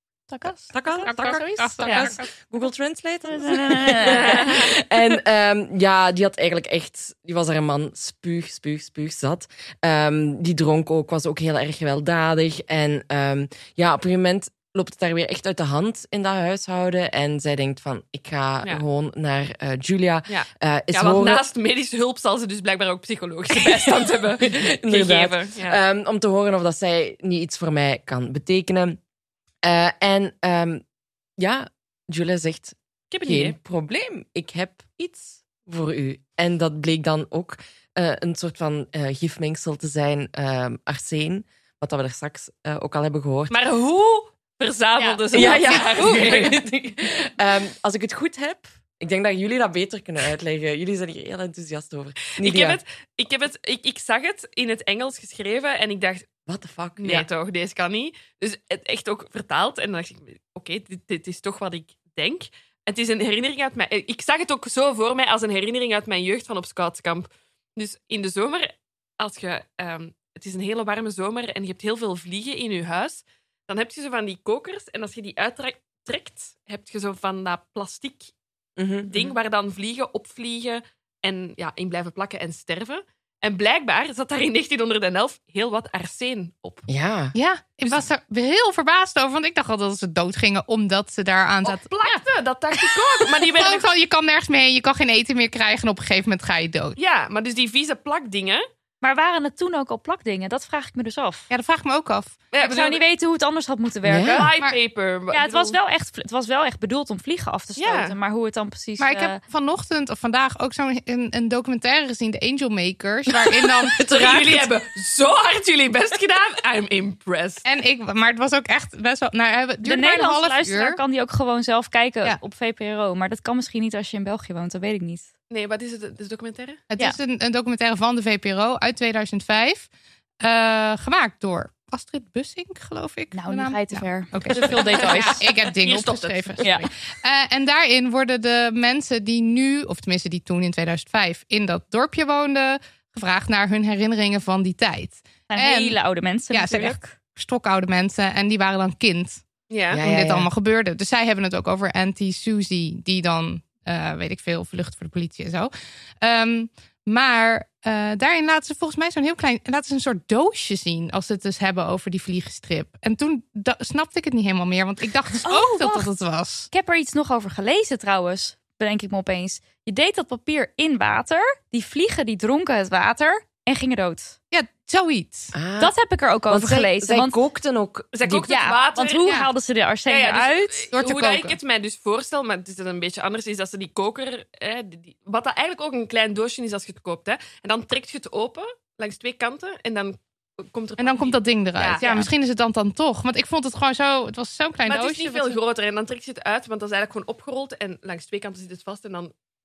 Takas. Takka? Takka? Ja. Google Translate? en ehm, ja, die had eigenlijk echt... Die was haar man spuug, spuug, spuug zat. Ehm, die dronk ook, was ook heel erg gewelddadig. En ehm, ja, op een gegeven moment loopt het daar weer echt uit de hand in dat huishouden. En zij denkt van, ik ga Ja. gewoon naar eh, Julia. Ja. Eh, is ja, want horen- naast medische hulp zal ze dus blijkbaar ook psychologische bijstand hebben Inderdaad. gegeven. Ja. Ehm, om te horen of dat zij niet iets voor mij kan betekenen. Eh, en ehm, ja, Julia zegt, ik heb het Geen idee. probleem. Ik heb iets voor u. En dat bleek dan ook eh, een soort van eh, gifmengsel te zijn, ehm arseen. Wat dat we daar straks eh, ook al hebben gehoord. Maar hoe verzamelde ze Ja, dat? ja. Hoe? Ehm, als ik het goed heb, ik denk dat jullie dat beter kunnen uitleggen. Jullie zijn hier heel enthousiast over. Ik, Nidia, heb het, ik, heb het, ik, ik zag het in het Engels geschreven en ik dacht, what the fuck? nee Ja. toch, deze kan niet. Dus het echt ook vertaald. En dan dacht ik, oké, dit, dit is toch wat ik denk. Het is een herinnering uit mijn... Ik zag het ook zo voor mij als een herinnering uit mijn jeugd van op scoutskamp. Dus in de zomer, als je, ehm, het is een hele warme zomer en je hebt heel veel vliegen in je huis, dan heb je zo van die kokers en als je die uittrekt, heb je zo van dat plastic Mhm. ding waar dan vliegen opvliegen en ja, in blijven plakken en sterven. En blijkbaar zat daar in 1911 heel wat arsen op. Ja. Ja, ik was daar heel verbaasd over, want ik dacht al dat ze dood gingen omdat ze daar aan zaten. Dat plakte, dat dacht ik ook. Maar die Gewoon werden van, je kan nergens mee, je kan geen eten meer krijgen en op een gegeven moment ga je dood. Ja, maar dus die vieze plakdingen. Maar waren het toen ook al plakdingen? Dat vraag ik me dus af. Ja, dat vraag ik me ook af. Ja, ik zou niet weten hoe het anders had moeten werken. Ja. Ja, Fly maar- paper. het, was wel echt, het was wel echt bedoeld om vliegen af te Ja. stoten. Maar hoe het dan precies... Maar ik eh, heb vanochtend of vandaag ook zo'n een, een documentaire gezien, de Angel Makers, waarin dan... Jullie hebben zo hard jullie best gedaan. I'm impressed. En ik, maar het was ook echt best wel... Nou, het duurde de maar een Nederlandse half luisteraar uur. kan die ook gewoon zelf kijken Ja. op VPRO. Maar dat kan misschien niet als je in België woont, dat weet ik niet. Nee, wat is het? Het is documentaire? Het Ja. is een, een documentaire van de VPRO uit 2005. eh, gemaakt door Astrid Bussink, geloof ik. Nou, de nu naam. ga je te Ja. ver. Oké. Te veel details. Ja, ik heb dingen Hier stopt het. opgeschreven. Ja. sorry. Eh, en daarin worden de mensen die nu, of tenminste die toen in 2005 in dat dorpje woonden, gevraagd naar hun herinneringen van die tijd. Het zijn En- hele oude mensen Ja, ze zijn natuurlijk. Stokoude mensen en die waren dan kind Ja. Ja. toen dit allemaal gebeurde. Dus zij hebben het ook over Auntie Susie, die dan, eh, weet ik veel, vlucht voor de politie en zo. Ehm, maar eh, daarin laten ze volgens mij zo'n heel klein, laten ze een soort doosje zien als ze het dus hebben over die vliegenstrip. En toen da- snapte ik het niet helemaal meer, want ik dacht dus Oh, ook dat dat wacht. het was. Ik heb er iets nog over gelezen trouwens, bedenk ik me opeens. Je deed dat papier in water, die vliegen die dronken het water en gingen dood. Ja, zoiets. Ah. Dat heb ik er ook Want over zij- gelezen. Zij want, kookten ook. Zij die- kookten het water. want hoe Ja. haalden ze de arsene Ja, ja, dus, uit? eh, Door te hoe dat ik koken. het mij dus voorstel, maar het is dan een beetje anders, is dat ze die koker, eh, die- die- wat dat eigenlijk ook een klein doosje is als je het koopt, hè, en dan trekt je het open langs twee kanten en dan komt er En dan komt dat ding eruit. Ja, Ja. misschien is het dan dan toch. Want ik vond het gewoon zo, het was zo'n klein Maar het is doosje. niet wat veel ze- groter en dan trekt je het uit, want dat is eigenlijk gewoon opgerold en langs twee kanten zit het vast en dan